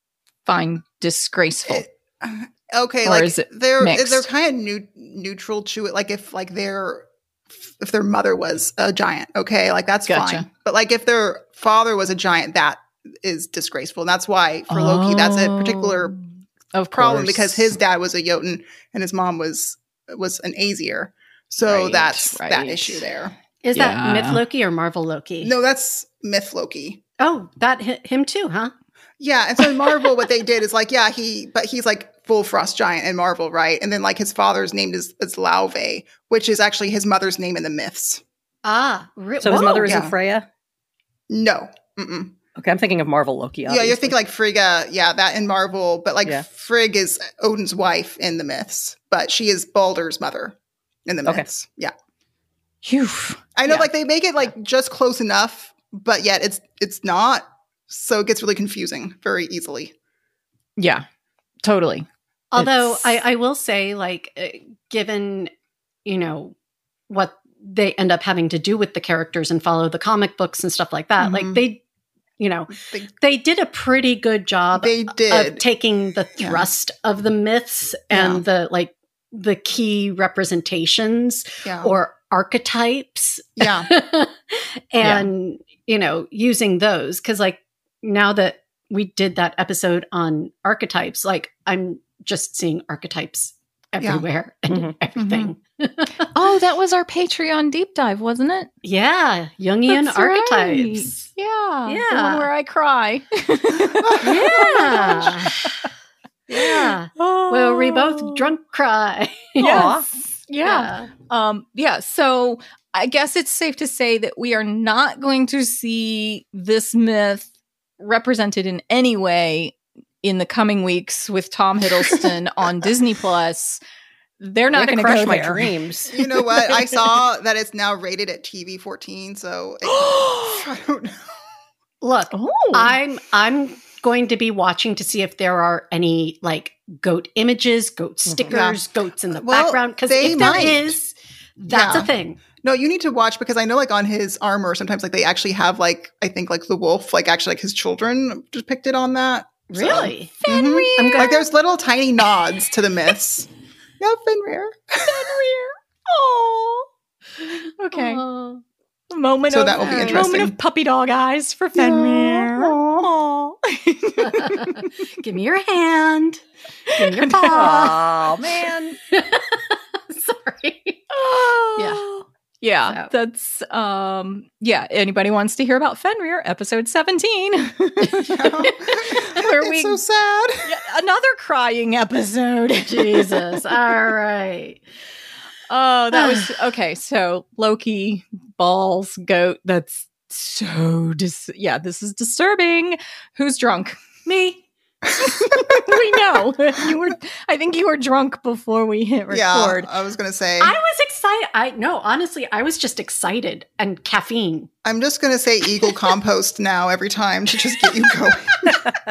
find disgraceful? It- okay, Or like is it they're they're mixed? kind of new, neutral to it. Like if like their if their mother was a giant, okay, like that's Gotcha. fine. But like if their father was a giant, that is disgraceful. And that's why for Loki, that's a particular Oh, of problem course. because his dad was a Jotun and his mom was was an Aesir. So Right, that's that right. issue there. Is Yeah. that myth Loki or Marvel Loki? No, that's myth Loki. Oh, that hi- him too, huh? Yeah, and so in Marvel, what they did is like, yeah, he, but he's like full frost giant in Marvel, right? And then like his father's name is, is Lauve, which is actually his mother's name in the myths. Ah, re- so his whoa. mother isn't yeah. Freya? No, Mm-mm. Okay, I'm thinking of Marvel Loki. yeah, you're obviously. thinking like Frigga, yeah, that in Marvel, but like Yeah. Frigg is Odin's wife in the myths, but she is Balder's mother in the Okay. myths. Yeah, Phew. I know, Yeah. like they make it like just close enough, but yet it's it's not, so it gets really confusing very easily. Yeah, totally. Although It's- I, I will say, like, uh, given you know what they end up having to do with the characters and follow the comic books and stuff like that, Mhm. like they, you know, They- they, did a pretty good job They of did, taking the Yeah. thrust of the myths and the like the key representations yeah, or archetypes yeah. and you know using those because like now that we did that episode on archetypes like i'm just seeing archetypes Yeah. everywhere and Mhm. everything Oh, that was our Patreon deep dive, wasn't it? yeah jungian That's right. archetypes Yeah, the one Yeah. where I cry. yeah yeah well we Oh. both drunk cry Yes. yeah. yeah Um, yeah, so I guess it's safe to say that we are not going to see this myth represented in any way in the coming weeks with Tom Hiddleston on Disney Plus. They're not Way going to crush go my there. dreams. You know what? I saw that it's now rated at TV 14, so it, I don't know. look oh, I'm I'm going to be watching to see if there are any like goat images, goat stickers, goats in the Well, background. Because they if there is, might. that's Yeah. a thing. No, you need to watch because I know like on his armor sometimes like they actually have like I think like the wolf like actually like his children depicted on that. So- Really? Mhm. I'm Like going. there's little tiny nods to the myths. No Fenrir. Oh, okay. Oh. moment So of that will be interesting. moment of puppy dog eyes for Fenrir. Aw. Give me your hand. Give me your paw. Oh man. Sorry. Oh. So- Yeah. That's um yeah, anybody wants to hear about Fenrir episode 17. Where it's we so sad. Yeah, another crying episode. Jesus. All right. Oh, that was okay. So Loki balls goat that's so dis- yeah, this is disturbing. Who's drunk? Me. we know. You were I think you were drunk before we hit record. Yeah, I was gonna say. I was excited. I no, honestly, I was just excited and caffeine. I'm just gonna say eagle compost now every time to just get you going.